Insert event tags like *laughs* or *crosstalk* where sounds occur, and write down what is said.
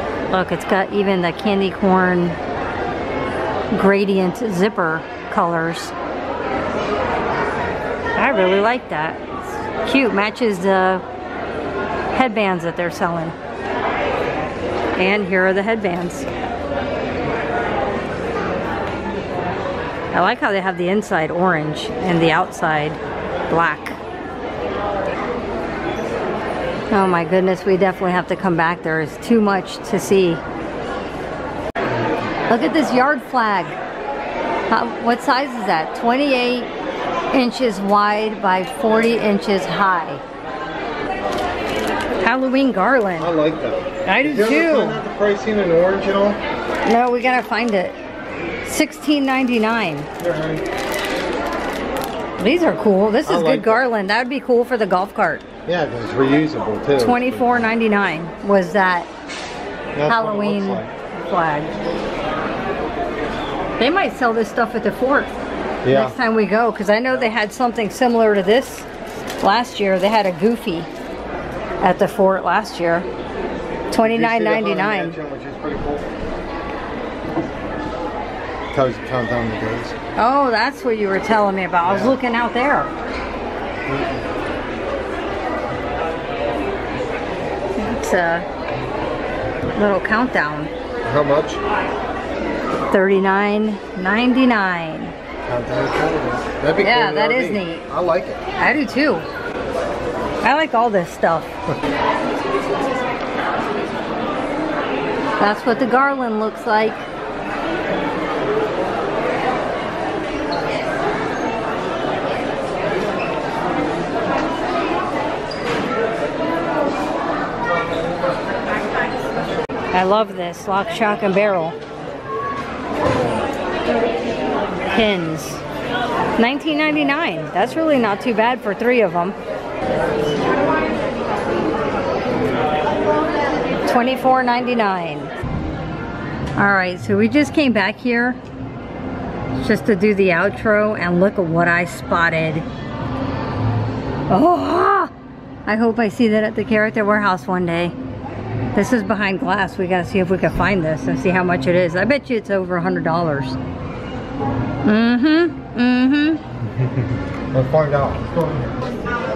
Look, it's got even the candy corn gradient zipper colors. I really like that. It's cute, matches the headbands that they're selling. And here are the headbands. I like how they have the inside orange and the outside black. Oh my goodness, we definitely have to come back. There is too much to see. Look at this yard flag. How, what size is that? 28 inches wide by 40 inches high. Halloween garland. I like that. I do too. ever the pricing in orange at all? No, we gotta find it. $16.99. Uh-huh. These are cool. This is like good garland. That would be cool for the golf cart. Yeah, it's reusable too. $24.99 was that That's Halloween like. flag. They might sell this stuff at the fort Yeah. next time we go because I know they had something similar to this last year. They had a Goofy at the fort last year. Did you see the down the. Oh, that's what you were telling me about. I was Yeah. looking out there. It's a little countdown. How much? $39.99. Count down the calendar. That'd be Yeah, cool. that in is neat. I like it. I do too. I like all this stuff. *laughs* That's what the garland looks like. I love this lock, shock, and barrel. Pins. 19.99. That's really not too bad for three of them. 24.99. All right, so we just came back here just to do the outro and look at what I spotted. Oh, I hope I see that at the Character Warehouse one day. This is behind glass. We gotta see if we can find this and see how much it is. I bet you it's over a $100. Mm-hmm, mm-hmm. *laughs* Let's find out.